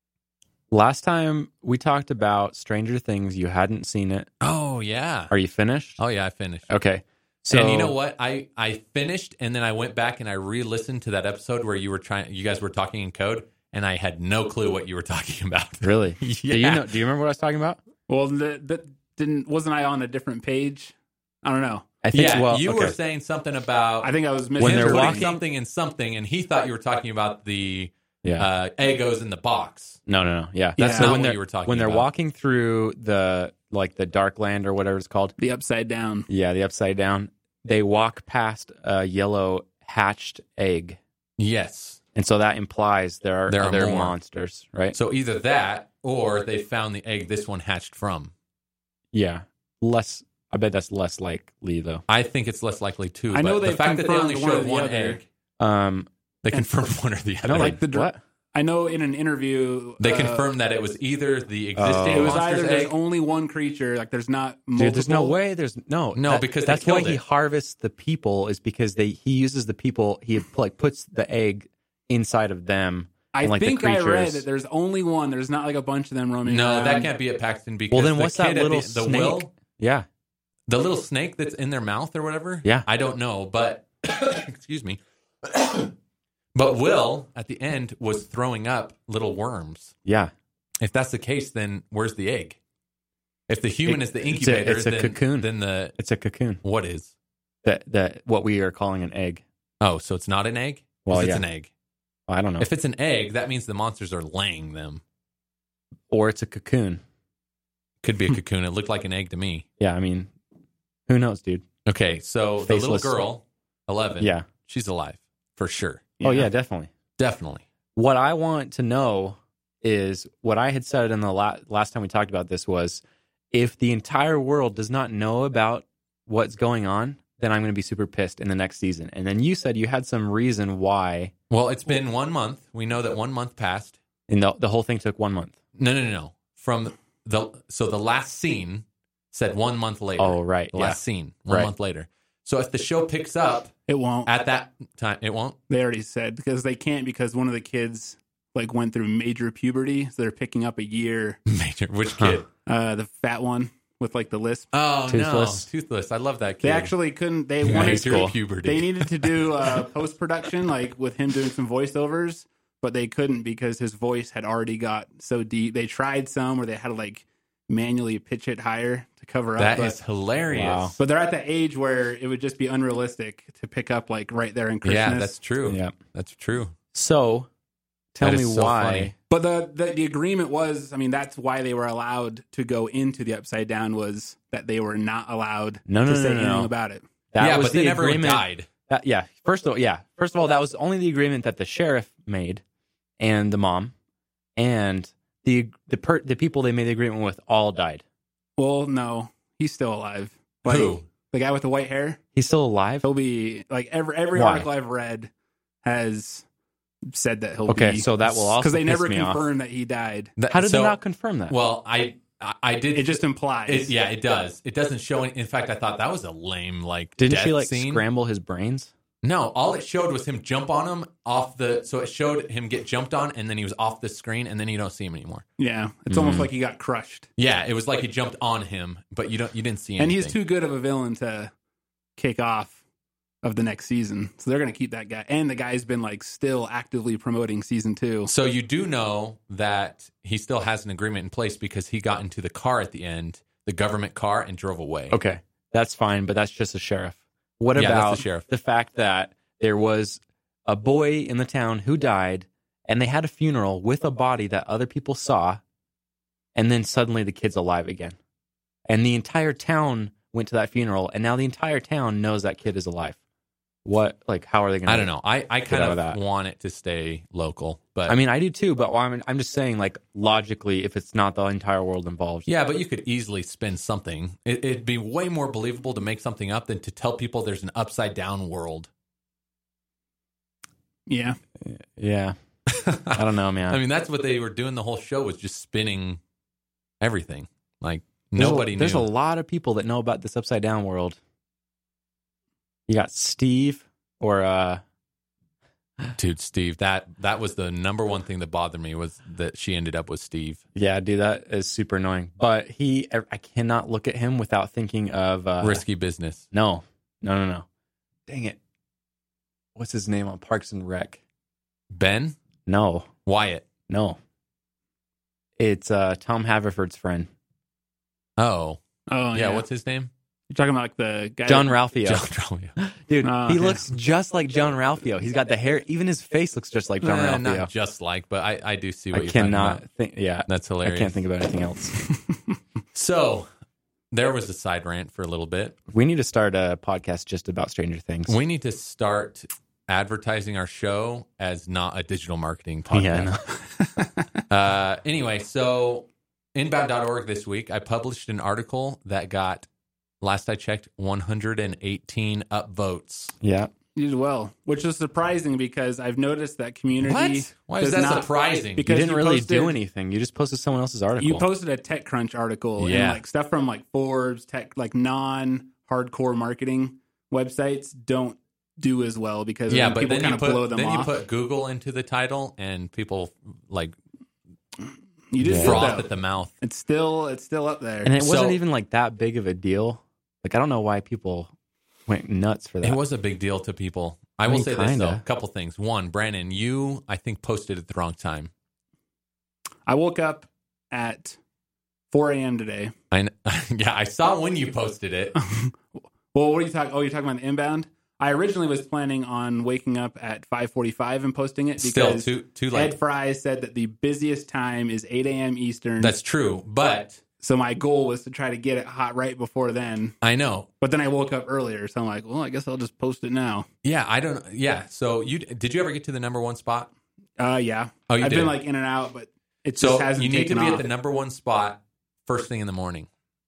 Last time we talked about Stranger Things, you hadn't seen it. Oh yeah. Are you finished? Oh yeah. I finished. Okay. So and you know what? I I finished and then I went back and I re-listened to that episode where you were trying you guys were talking in code and I had no clue what you were talking about. Really? yeah. Do you know? Do you remember what I was talking about? well, that, that didn't wasn't I on a different page? I don't know. I yeah, well, you okay. were saying something about I think I was missing When they're putting walking- something in something and he thought you were talking about the yeah. uh egos in the box. no, no, no. Yeah. That's So not when what they're- you were talking When they're about. walking through the like the dark land or whatever it's called. the upside down. Yeah, the upside down. They walk past a yellow hatched egg. Yes. And so that implies there are There are other more. monsters, right? So either that or they found the egg this one hatched from. Yeah. Less I bet that's less likely though. I think it's less likely too. I know but the they've fact that they confirmed only one or showed the one other. egg, Um they confirmed one or the I other. don't like like the dr- what? I know in an interview they uh, confirmed that it was either the existing Oh. It was monster's either egg there's only one creature, like there's not multiple. Dude, there's no way. There's no, No, because they that's why killed he it. harvests the people is because they he uses the people. He like puts the egg inside of them. I and, like, the think I read creatures. that there's only one. There's not like a bunch of them roaming. No, around. that can't be at Paxton because Well, then the what's kid that at little the, the snake? will Yeah, The little snake that's in their mouth or whatever? Yeah. I don't know, but excuse me. but Will at the end was throwing up little worms. Yeah. If that's the case, then where's the egg? If the human It- is the it's a- incubator, it's a then, cocoon. then the It's a cocoon. what is? That that what we are calling an egg. Oh, so it's not an egg? 'Cause Well, it's yeah. Oh. an egg. I don't know. If it's an egg, that means the monsters are laying them. or it's a cocoon. Could Hmm. be a cocoon. It looked like an egg to me. Yeah, I mean, who knows, dude? Okay, so the little Faceless. girl, eleven. Yeah. she's alive for sure. Oh yeah, definitely. Definitely. What I want to know is what I had said in the la- last time we talked about this was if the entire world does not know about what's going on, then I'm going to be super pissed in the next season. And then you said you had some reason why, Well, it's been one month. We know that one month passed. and the, the whole thing took one month. No, no, no, no. From the so the last scene said one month later. Oh, right. the yeah. last scene one Right. month later. So if the show picks up It won't. at that time, it won't. They already said because they can't because one of the kids like went through major puberty, so they're picking up a year. Major, which Huh. kid? Uh, the fat one with like the lisp. Oh Toothless. no, toothless. I love that kid. They actually couldn't. They yeah, wanted he's he's cool. puberty. they needed to do uh, post production, like with him doing some voiceovers, but they couldn't because his voice had already got so deep. They tried some where they had to like manually pitch it higher to cover up. That but, is hilarious. Wow. but they're at that age where it would just be unrealistic to pick up like right there in Christmas. Yeah, that's true. Yeah. That's true. So tell That me is so why. funny. But the, the the agreement was, I mean, that's why they were allowed to go into the upside down was that they were not allowed No, to no, say no, no, anything no. about it. That yeah, was but they the never agreement. died. that- yeah. First of all, yeah. First of all, that was only the agreement that the sheriff made and the mom and the the per, the people they made the agreement with all died. Well, no, he's still alive. Like, Who? The guy with the white hair. He's still alive. He'll be like every every Why? article I've read has said that he'll be Okay, so that will also because they piss never me off. confirmed that he died. That- How did so- they not confirm that? Well, I I, I did. It just implies. It, yeah, it does. It doesn't show. Any, in fact, I thought that was a lame like. Didn't death she like scene. scramble his brains? No, all it showed was him jump on him off the. So it showed him get jumped on, and then he was off the screen, and then you don't see him anymore. Yeah, it's almost Mm. like he got crushed, Yeah, it was like he jumped on him, but you don't. You didn't see him. and he's too good of a villain to kick off of the next season. So they're gonna keep that guy, and the guy's been like still actively promoting season two. So you do know that he still has an agreement in place because he got into the car at the end, the government car, and drove away. Okay, that's fine, but that's just the sheriff. What Yeah, that's about the sheriff. fact that there was a boy in the town who died, and they had a funeral with a body that other people saw, and then suddenly the kid's alive again, and the entire town went to that funeral, and now the entire town knows that kid is alive. What like how are they going? to I don't know. I, I kind out of of that. want it to stay local, but I mean, I do too, but why- I'm I'm just saying like logically, if it's not the entire world involved, Yeah, but you could easily spin something. It, it'd be way more believable to make something up than to tell people there's an upside down world. Yeah, yeah, I I don't know, man. mean, that's what they were doing. The whole show was just spinning everything. Like There's a- nobody there's knew. a lot of people that know about this upside down world. You got Steve or uh Dude, Steve, that that was the number one thing that bothered me was that she ended up with Steve. yeah, dude, that is super annoying. But he, er, I cannot look at him without thinking of uh, Risky business. No, no, no, no. Dang it! What's his name on Parks and Rec? Ben No, Wyatt. no. It's uh Tom Haverford's friend, Oh, oh yeah, What's his name? you're talking about? Like the guy John that- Ralphio. John Trolio. dude, Oh, he yeah. looks just like John Ralphio. He's got the hair. Even his face looks just like John Eh, Ralphio. not just like, but I, I do see what I you're talking cannot about. think. Yeah, That's hilarious. I can't think of anything else. So there was a side rant for a little bit. we need to start a podcast just about Stranger Things. We need to start advertising our show as not a digital marketing podcast. Uh, anyway, so inbound.org this week, I published an article that got, last I checked, 118 upvotes. yeah. You did well, which is surprising because I've noticed that community. What? Why is does that not- surprising? Because You didn't you really do posted- anything. You just posted someone else's article. You posted a TechCrunch article Yeah. and like stuff from like Forbes, tech like non hardcore marketing websites don't do as well because yeah, then but people then kind you of blow put them then you off. put Google into the title, and people like you did froth it at though. the mouth. It's still it's still up there. and it So- wasn't even like that big of a deal. Like I don't know why people went nuts for that. It was a big deal to people. I, I will mean, say this kinda. though, a couple things. One, Brandon, you I think posted at the wrong time. I woke up at 4 a.m. today. I kn- yeah, I saw when you posted it. Well, what are you talking? Oh, you're talking about the inbound. I originally was planning on waking up at 5:45 and posting it Still because too too Ed late. Fry said that the busiest time is 8 a.m. Eastern. That's true, but so my goal was to try to get it hot right before then. I know. But then I woke up earlier, so I'm like, well, I guess I'll just post it now. Yeah, I don't. Yeah, so you did you ever get to the number one spot? Uh, yeah, Oh, you I've did. been like in and out, but it so just hasn't you need to taken be off. at the number one spot first thing in the morning.